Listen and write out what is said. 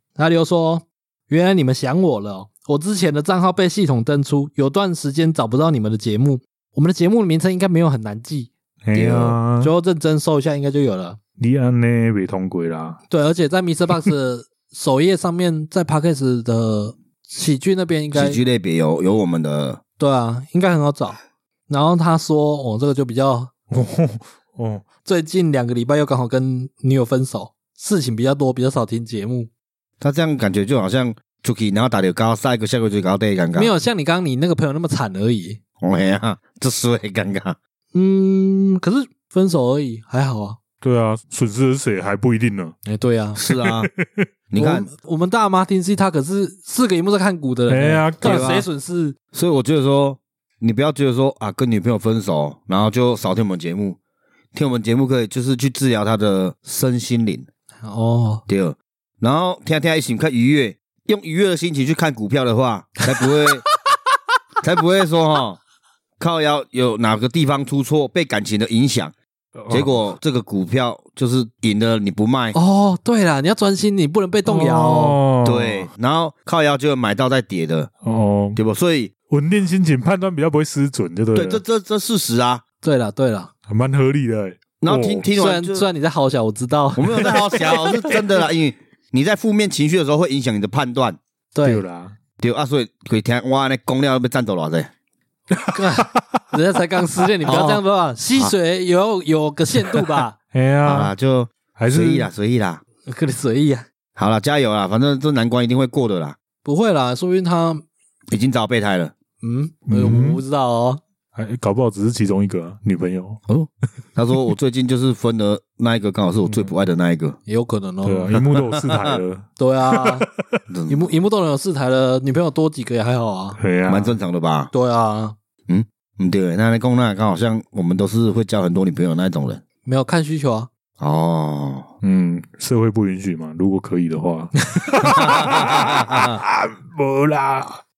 他留说：“原来你们想我了哦、我之前的账号被系统登出，有段时间找不到你们的节目。我们的节目名称应该没有很难记，哎呀，最后认真搜一下应该就有了。你安呢被通过啦，对，而且在 Mr. Box 的首页上面，在 Podcast 的喜剧那边应该喜剧类别有有我们的对啊，应该很好找。然后他说：‘我、哦、这个就比较哦哦，最近两个礼拜又刚好跟女友分手，事情比较多，比较少听节目。他这样感觉就好像出去，然后打到高，下一个下个就搞得尴尬。没，有像你刚刚你那个朋友那么惨而已。哎呀，这是会尴 尬。嗯，可是分手而已，还好啊。对啊，损失是谁还不一定呢。哎、对啊，是啊，你我看们，我们大妈丁 C 他可是四个荧幕在看股的人、哎呀到底对吧谁损失？所以我觉得说，你不要觉得说啊，跟女朋友分手，然后就少听我们节目，听我们节目可以就是去治疗她的身心灵，哦，对。然后听听一起看愉悦，用愉悦的心情去看股票的话，才 不会，才不会说哈，靠腰有哪个地方出错，被感情的影响，啊结果这个股票就是赢了你不卖，哦，对啦，你要专心，你不能被动摇、哦。哦对，然后靠腰就买到再跌的，哦，嗯对不？所以稳定心情判断比较不会失准，对不对，啊对？这这这事实啊。对啦，对啦，还蛮合理的欸。然后听哦听虽完然就。虽然你在嚎笑，我知道我。没有在好小，是真的啦，因为你在负面情绪的时候会影响你的判断。对，啦，对啊，所以可以听哇，那公料被战斗了噻。干 人家才刚失恋，你不要这样说啊。吸水有有个限度 吧，哎好啦，呀，就还是啊随意啦，随意啦。可你随意啊。好啦，加油啦，反正这难关一定会过的啦。不会啦，说不定他已经找备胎了。嗯，哎呦嗯我不知道哦。哎，搞不好只是其中一个啊女朋友，哦，他说我最近就是分了那一个，刚好是我最不爱的那一个。也有可能对啊，哦，荧幕都有四台 了，对啊，嗯荧幕荧幕都能有四台了，女朋友多几个也还好啊。对啊，蛮正常的吧？对啊，嗯，对，那那公那刚好像我们都是会交很多女朋友那一种人。没有看需求啊。 哦，嗯，社会不允许嘛，如果可以的 话，啊，没啦，